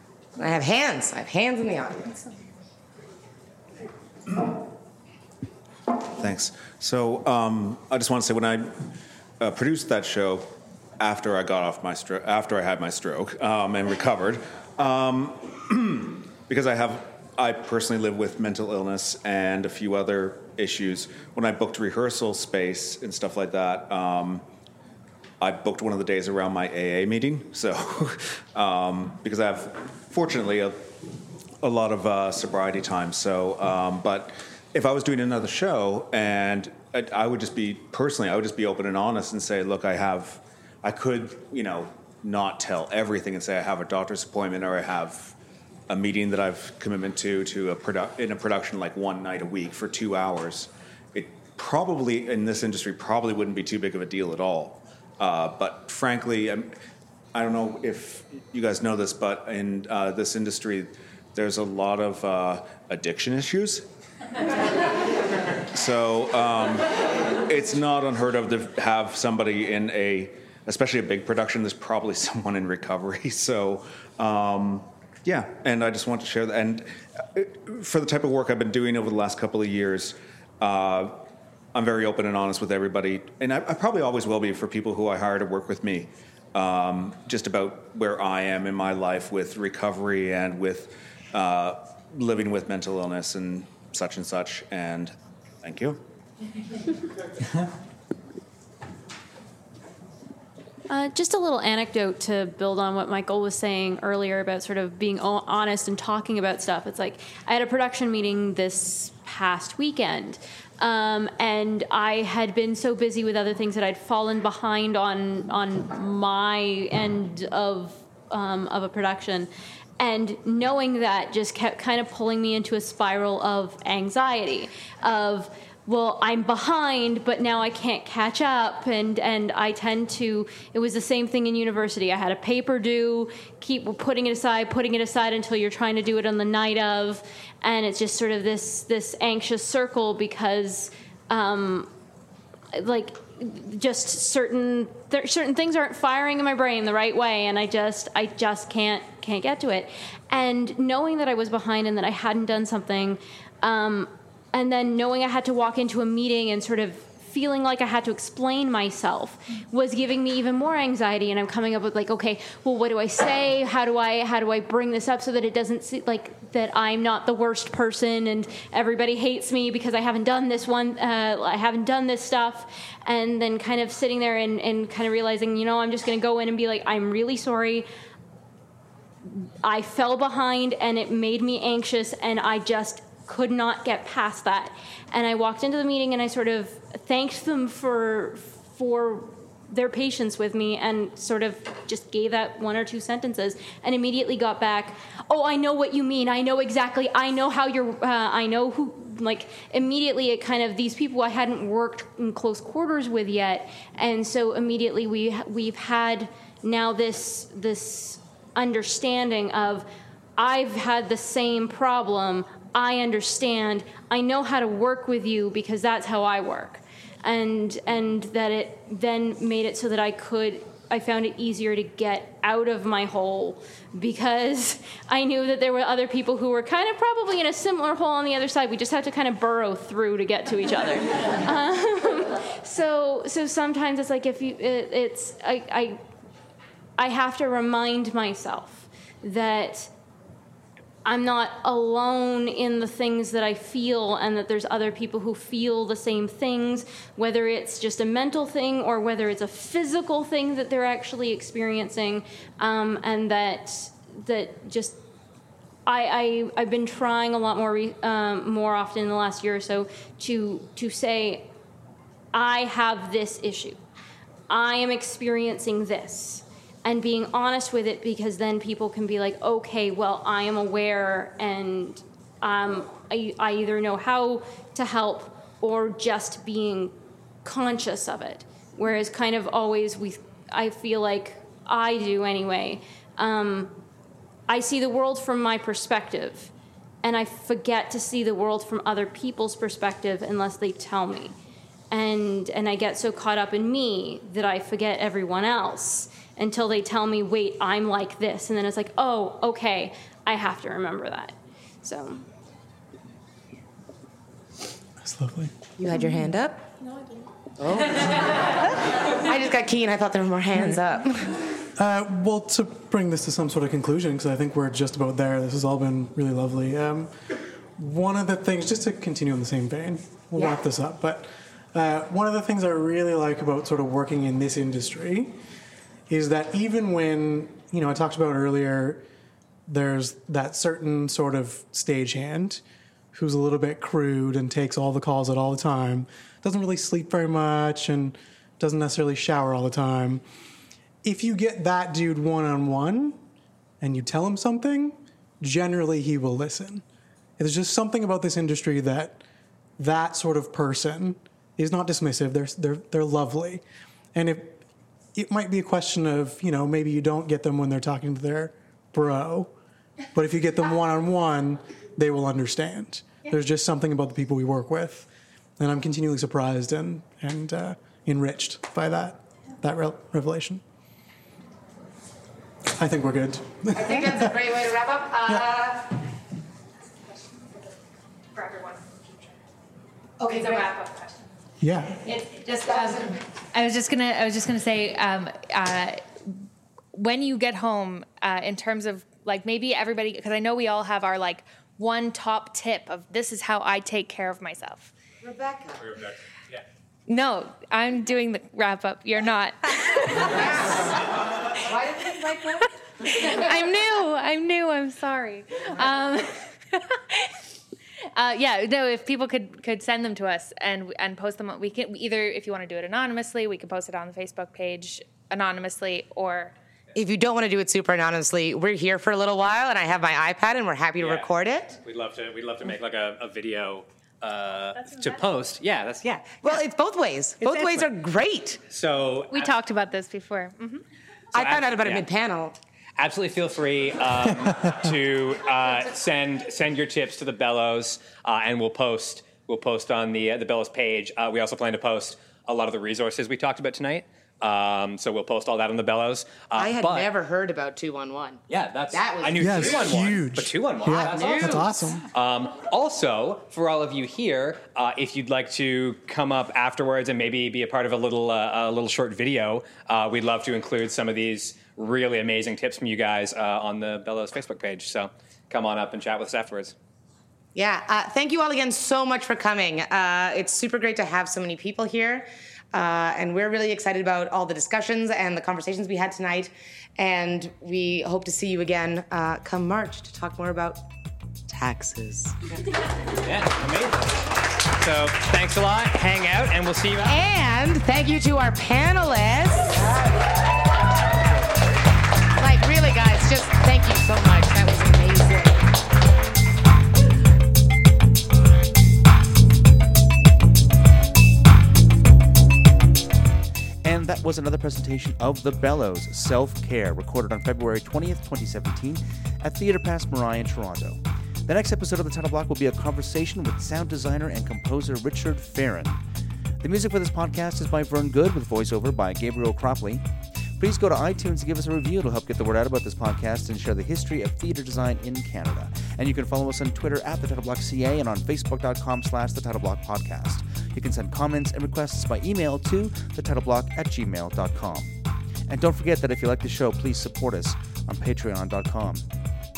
I have hands. I have hands in the audience. Thanks. So um, I just want to say when I uh, produced that show after I got off my stroke, after I had my stroke um, and recovered, um, because I have, I personally live with mental illness and a few other issues. When I booked rehearsal space and stuff like that, um, I booked one of the days around my AA meeting. So um, because I have, fortunately, a, a lot of uh, sobriety time. So, um, but if I was doing another show and I, I would just be personally, I would just be open and honest and say, look, I have, I could, you know, not tell everything and say I have a doctor's appointment or I have a meeting that I've commitment to to a produ- in a production like one night a week for two hours. It probably in this industry probably wouldn't be too big of a deal at all. Uh, but frankly, I'm, I don't know if you guys know this, but in uh, this industry, there's a lot of uh, addiction issues. So um, it's not unheard of to have somebody in a, especially a big production. There's probably someone in recovery. So um, yeah, and I just want to share that. And uh, for the type of work I've been doing over the last couple of years, uh, I'm very open and honest with everybody, and I, I probably always will be for people who I hire to work with me. Um, just about where I am in my life with recovery and with uh, living with mental illness and such and such. And thank you. Uh, just a little anecdote to build on what Michael was saying earlier about sort of being honest and talking about stuff. It's like I had a production meeting this past weekend, um, and I had been so busy with other things that I'd fallen behind on on my end of um, of a production. And knowing that just kept kind of pulling me into a spiral of anxiety, of well i'm behind but now i can't catch up. And and i tend to it was the same thing in university. I had a paper due. Keep putting it aside putting it aside until you're trying to do it on the night of and it's just sort of this this anxious circle because um like just certain there, certain things aren't firing in my brain the right way and i just i just can't can't get to it. And knowing that i was behind and that i hadn't done something um, and then knowing I had to walk into a meeting and sort of feeling like I had to explain myself was giving me even more anxiety and I'm coming up with like okay well what do I say? How do I how do I bring this up so that it doesn't see, like that I'm not the worst person and everybody hates me because I haven't done this one uh, I haven't done this stuff? And then kind of sitting there and, and kind of realizing you know I'm just gonna go in and be like I'm really sorry. I fell behind and it made me anxious and I just could not get past that. And I walked into the meeting and I sort of thanked them for for their patience with me and sort of just gave that one or two sentences and immediately got back oh i know what you mean i know exactly i know how you're uh, i know who like immediately it kind of these people i hadn't worked in close quarters with yet and so immediately we we've had now this this understanding of I've had the same problem. I understand. I know how to work with you because that's how I work. And and that it then made it so that I could I found it easier to get out of my hole because I knew that there were other people who were kind of probably in a similar hole on the other side. We just had to kind of burrow through to get to each other. um, so so sometimes it's like if you it, it's I, I I have to remind myself that I'm not alone in the things that I feel, and that there's other people who feel the same things, whether it's just a mental thing or whether it's a physical thing that they're actually experiencing, um, and that that just I, I have been trying a lot more re, um, more often in the last year or so to to say I have this issue. I am experiencing this. And being honest with it because then people can be like, okay, well, I am aware and um, I, I either know how to help or just being conscious of it. Whereas, kind of always, we, I feel like I do anyway. Um, I see the world from my perspective, and I forget to see the world from other people's perspective unless they tell me. And, and I get so caught up in me that I forget everyone else until they tell me, wait, I'm like this. And then it's like, oh, okay, I have to remember that. So. That's lovely. You had your hand up? No, I didn't. Oh. I just got keen. I thought there were more hands up. Uh, well, to bring this to some sort of conclusion, because I think we're just about there. This has all been really lovely. Um, one of the things, just to continue in the same vein, we'll Yeah. wrap this up. But uh, one of the things I really like about sort of working in this industry is that even when you know I talked about earlier, there's that certain sort of stagehand who's a little bit crude and takes all the calls at all the time, doesn't really sleep very much, and doesn't necessarily shower all the time if you get that dude one on one and you tell him something, generally he will listen. There's just something about this industry that that sort of person is not dismissive. They're they're they're lovely, and if it might be a question of you know maybe you don't get them when they're talking to their bro, but if you get them one on one, they will understand. There's just something about the people we work with, and I'm continually surprised and and uh, enriched by that that re- revelation. I think we're good. I think that's a great way to wrap up. Uh, For everyone. Okay, it's a wrap up question. Yeah. It just um, I was just gonna I was just gonna say um, uh, when you get home uh, in terms of like maybe everybody because I know we all have our like one top tip of this is how I take care of myself. Rebecca. No, I'm doing the wrap up. You're not. Why did you like that? I'm new. I'm new. I'm sorry. Um, uh, yeah, no. If people could could send them to us and and post them, we can either if you want to do it anonymously, we can post it on the Facebook page anonymously, or If you don't want to do it super anonymously, we're here for a little while, and I have my iPad, and we're happy to Yeah. record it. We'd love to. We'd love to make like a, a video uh, to post. Yeah, that's Yeah. Well, it's both ways. Both ways are great. so. we talked about this before. hmm I found out about it yeah. mid-panel. Absolutely, feel free um, to uh, send send your tips to the Bellows, uh, and we'll post we'll post on the uh, the Bellows page. Uh, we also plan to post a lot of the resources we talked about tonight. Um, so we'll post all that on the Bellows. Uh, I had but- never heard about 211. Yeah, that's That was I knew Yeah, it's two on one, huge. but two on one. Yeah, that's, that's awesome. awesome. Um, also, for all of you here, uh, if you'd like to come up afterwards and maybe be a part of a little uh, a little short video, uh, we'd love to include some of these really amazing tips from you guys uh, on the Bellows Facebook page. So come on up and chat with us afterwards. Yeah. Uh, thank you all again so much for coming. Uh, it's super great to have so many people here. Uh, and we're really excited about all the discussions and the conversations we had tonight. And we hope to see you again uh, come March to talk more about taxes. Yeah, amazing. So thanks a lot. Hang out, and we'll see you. Out. And thank you to our panelists. Just thank you so much. That was amazing. And that was another presentation of The Bellows Self Care, recorded on February 20th, 2017, at Theatre Passe Muraille in Toronto. The next episode of the title block will be a conversation with sound designer and composer Richard Feren. The music for this podcast is by Vern Good, with voiceover by Gabriel Cropley. Please go to iTunes and give us a review. It'll help get the word out about this podcast and share the history of theatre design in Canada. And you can follow us on Twitter at the TitleBlockCA and on Facebook.com slash the TitleBlock Podcast. You can send comments and requests by email to thetitleBlock at gmail.com. And don't forget that if you like the show, please support us on patreon.com.